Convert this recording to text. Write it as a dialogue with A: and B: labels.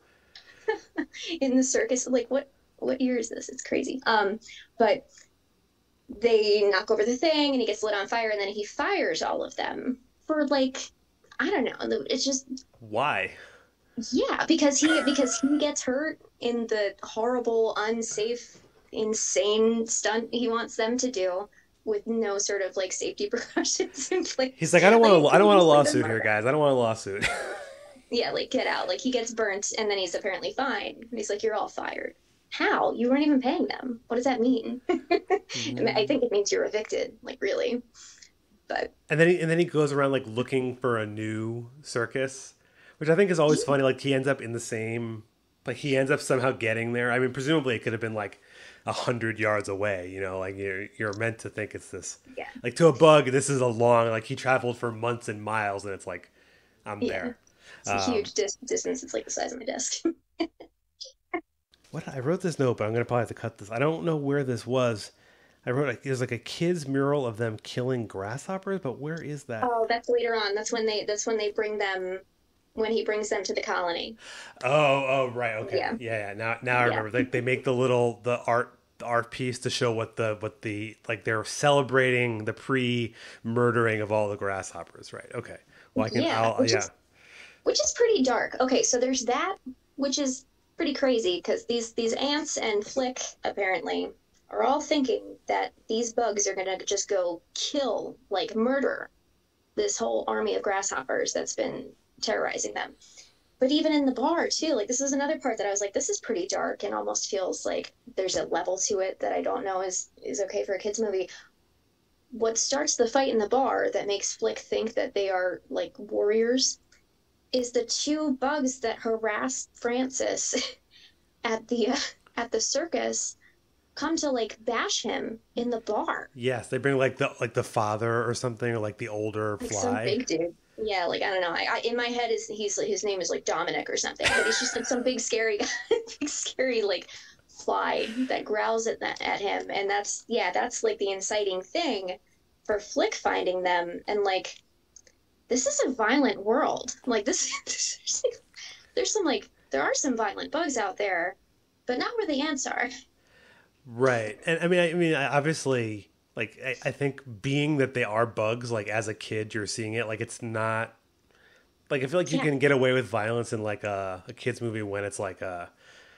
A: in the circus. Like what what year is this? It's crazy. Um, but they knock over the thing and he gets lit on fire and then he fires all of them for like I don't know. It's just
B: why
A: yeah, because he because he gets hurt in the horrible, unsafe, insane stunt he wants them to do. with no sort of like safety precautions in place.
B: He's like, I don't want to. I don't want a lawsuit here, guys. I don't want a lawsuit.
A: Yeah, like get out. Like he gets burnt and then he's apparently fine. And he's like, You're all fired. How? You weren't even paying them. What does that mean? I, mean, I think it means you're evicted, like really. But
B: and then he, and then he goes around like looking for a new circus, which I think is always funny. Like he ends up in the same. Like he ends up somehow getting there. I mean, presumably it could have been like a hundred yards away. You know, like you're you're meant to think it's this.
A: Yeah.
B: Like to a bug, this is a long. Like he traveled for months and miles, and it's like, I'm
A: Yeah.
B: there.
A: it's a
B: Um,
A: huge dis- distance. It's like the size of my desk.
B: What I wrote this note, but I'm gonna probably have to cut this. I don't know where this was. I wrote like there's like a kids mural of them killing grasshoppers, but where is that?
A: oh, that's later on. That's when they. That's when they bring them. When he brings them to the colony.
B: Oh, oh, right, okay, yeah,
A: Yeah.
B: yeah. Now, now I
A: Yeah.
B: remember. They, they make the little the art the art piece to show what the what the like they're celebrating the pre murdering of all the grasshoppers, right? Okay. Well, I can.
A: Yeah,
B: I'll,
A: which
B: yeah.
A: is- which is pretty dark. Okay, so there's that, which is pretty crazy because these these ants and Flick apparently are all thinking that these bugs are gonna just go kill, like murder, this whole army of grasshoppers that's been terrorizing them. But even in the bar too, like this is another part that I was like, this is pretty dark and almost feels like there's a level to it that I don't know is is okay for a kids movie. What starts the fight in the bar that makes Flick think that they are like warriors is the two bugs that harass Francis at the uh, at the circus come to like bash him in the bar.
B: Yes, they bring like the like the father or something, or like the older
A: Like some big dude. Yeah, like I don't know. I, I in my head is he's his name is like Dominic or something, but he's just like some big scary, big scary like fly that growls at that at him, and that's yeah, that's like the inciting thing for Flick finding them, and like this is a violent world. Like this, there's, like, there's some like there are some violent bugs out there, but not where the ants are.
B: Right. And I mean, I, I mean, I- obviously, like, I, I think being that they are bugs, like, as a kid, you're seeing it, like, it's not, like, I feel like you
A: Yeah.
B: can get away with violence in, like, a, a kid's movie when it's, like, a,